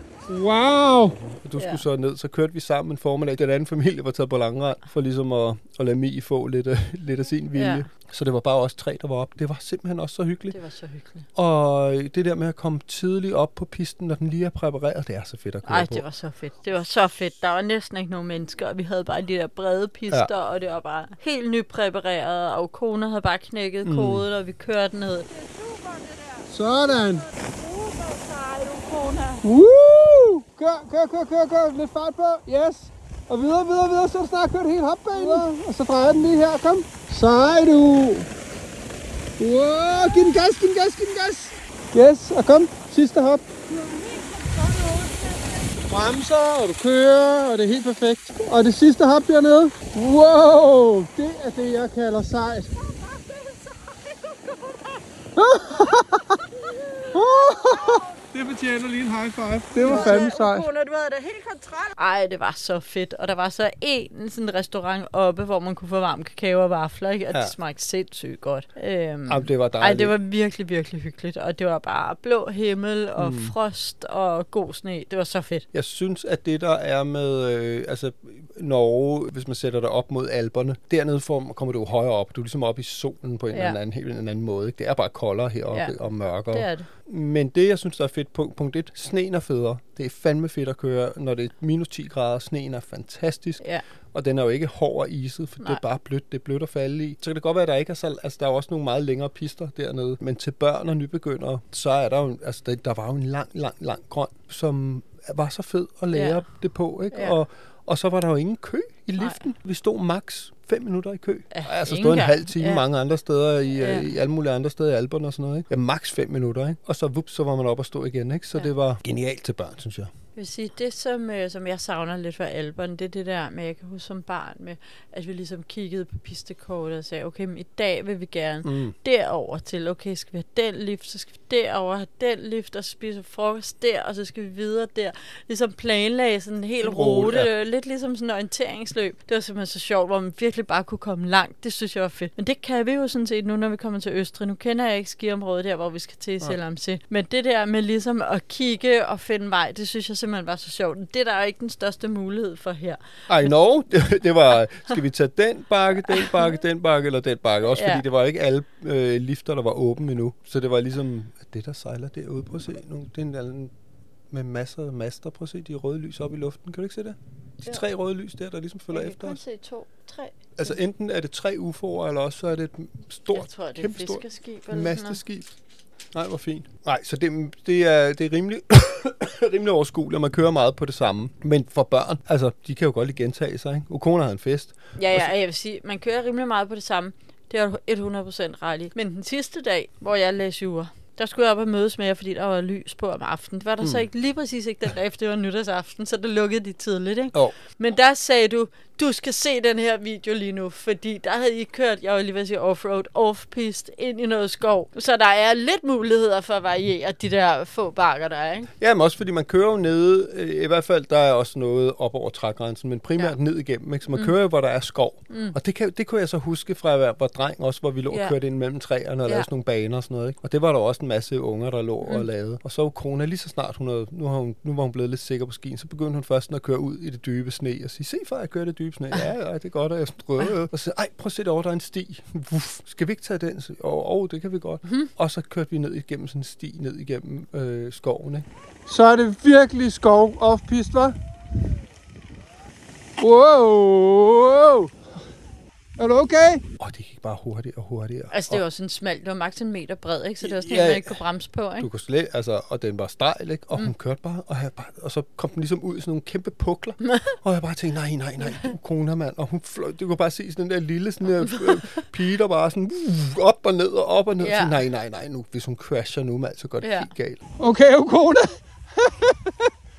Wow. Du skulle så ned, så kørte vi sammen en formiddag. Den anden familie var taget på langrand, for ligesom at, at lade Mi få lidt af, lidt af sin vilje. Ja. Så det var bare os tre, der var op. Det var simpelthen også så hyggeligt. Det var så hyggeligt. Og det der med at komme tidligt op på pisten, når den lige er præpareret, det er så fedt at køre Ej, på. det var så fedt. Det var så fedt. Der var næsten ikke nogen mennesker, og vi havde bare de der brede pister, ja. Og det var bare helt nypræpareret, og kone havde bare knækket Mm. koden, og vi kørte ned. Sådan. Woo! Kør, kør, kør, kør, kør. Lidt fart på. Yes. Og videre, videre, videre. Så er du snart kørt helt hopbanen. Og så drejer den lige her. Kom. Sej du. Wow, giv den gas, giv den gas, giv den gas. Yes, og kom. Sidste hop. Bremser, og du kører, og det er helt perfekt. Og det sidste hop dernede. Wow, det er det, jeg kalder sejt. Det fortjener lige en high five. Det var fandme sejt. Kone, du havde det helt kontrol. Ej, det var så fedt. Og der var så en sådan restaurant oppe, hvor man kunne få varm kakao og vafler, ikke? og ja. Det smagte sindssygt godt. Øhm, Jamen, det var Ej, dejligt. det var virkelig, virkelig hyggeligt. Og det var bare blå himmel og mm. Frost og god sne. Det var så fedt. Jeg synes, at det der er med øh, altså Norge, hvis man sætter det op mod alberne, dernede får, kommer du jo højere op. Du er ligesom op i solen på en Ja. eller anden, helt en anden måde. Ikke? Det er bare koldere heroppe ja. og mørkere. det er det. Men det, jeg synes, der er fedt, punkt, punkt 1, sneen er federe. Det er fandme fedt at køre, når det er minus 10 grader. Sneen er fantastisk. Ja. Og den er jo ikke hård og iset, for Nej. det er bare blødt. Det er blødt at falde i. Så kan det godt være, at der ikke er så... Altså, der er også nogle meget længere pister dernede. Men til børn og nybegyndere, så er der jo... Altså, der, der var jo en lang, lang, lang grøn, som var så fed at lære ja. det på, ikke? Ja. Og, og så var der jo ingen kø i Nej. liften. Vi stod max 5 minutter i kø. Ja, altså stod en halv time Ja. mange andre steder, i, Ja. ja. i alle mulige andre steder i Alperne og sådan noget. Ikke? Ja, max 5 minutter, ikke? Og så vups, så var man op og stå igen, ikke? Så ja. det var genialt til børn, synes jeg. Jeg vil sige, det som, øh, som jeg savner lidt fra alberne, det er det der med, jeg kan huske som barn, med, at vi ligesom kiggede på pistekortet og sagde, okay, men i dag vil vi gerne Mm. derover til, okay, skal vi have den lift, så skal vi derover have den lift, og spise frokost der, og så skal vi videre der. Ligesom planlagde sådan en hel rute, ja. ja. lidt ligesom sådan en orienteringsløb. Det var simpelthen så sjovt, hvor man virkelig bare kunne komme langt. Det synes jeg var fedt. Men det kan vi jo sådan set nu, når vi kommer til Østrig. Nu kender jeg ikke skiområdet der, hvor vi skal til selvom se. Men det der med ligesom at kigge og finde vej, det synes jeg simpelthen var så sjovt. Det er der jo ikke den største mulighed for her. I know. Det, det var, skal vi tage den bakke, den bakke, den bakke eller den bakke? Også Ja. fordi det var ikke alle øh, lifter, der var åbne endnu. Så det var ligesom, det der sejler derude, prøv at se. Nu, det er en anden med masser af master. Prøv at se de røde lys op i luften. Kan du ikke se det? De tre røde lys der, der ligesom følger jeg efter kan kun os. se to, tre. Altså enten er det tre UFO'er, eller også så er det et stort, Jeg tror, det er sådan noget. masteskib. Nej, hvor fint. Nej, så det, det, er, det er rimelig, rimelig overskueligt, og man kører meget på det samme. Men for børn, altså, de kan jo godt lige gentage sig, ikke? Ukona havde en fest. Ja, ja, og jeg vil sige, man kører rimelig meget på det samme. Det er du 100% ret i. Men den sidste dag, hvor jeg læste jura, der skulle jeg op og mødes med jer, fordi der var lys på om aftenen. Det var der mm. så Mm. ikke lige præcis ikke den dag, for det var nytårsaften, så der lukkede de tidligt, ikke? Jo. Men der sagde du, du skal se den her video lige nu, fordi der havde I kørt, jeg var lige ved at sige offroad, off-pist, ind i noget skov. Så der er lidt muligheder for at variere de der få bakker, der er, ikke? Ja, men også fordi man kører jo nede, øh, i hvert fald der er også noget op over trægrænsen, men primært ja. ned igennem, ikke? så man Mm. kører jo, hvor der er skov. Mm. Og det, kan, det kunne jeg så huske fra at være var dreng også, hvor vi lå og Ja. kørte ind mellem træerne og Ja. lavede sådan nogle baner og sådan noget. Ikke? Og det var der også en masse unger, der lå Mm. og lavede. Og så var Kona lige så snart hun, havde, nu, har hun, nu var hun blevet lidt sikker på skien, så begyndte hun først at køre ud i det dybe sne og sige, se far, jeg kører det dybe sne. Ja, ja, det er godt, og jeg prøver. Og så ej, prøv at se derovre, der er en sti. Uff, skal vi ikke tage den? Så, Åh, oh, det kan vi godt. Mhm. Og så kørte vi ned igennem sådan en sti, ned igennem øh, skoven. Ikke? Så er det virkelig skov off-pist, hva'? Wow! Er du okay? Og det gik bare hurtigere og hurtigere. Altså, det var sådan smalt, det var maks en meter bred, ikke? Så det var sådan, Ja, ja, man ikke kunne bremse på, ikke? Du kunne slet, altså, og den var stejl, ikke? Og Mm. hun kørte bare og, jeg bare, og så kom den ligesom ud i sådan nogle kæmpe pukler. og jeg bare tænkte, nej, nej, nej, du kone, mand. Og hun fløj, du kunne bare se sådan den der lille sådan der, øh, pige, der bare sådan uh, op og ned og op og ned. Ja. Så, nej, nej, nej, nu, hvis hun crasher nu, mand, så går det Ja. helt galt. Okay, Ukona.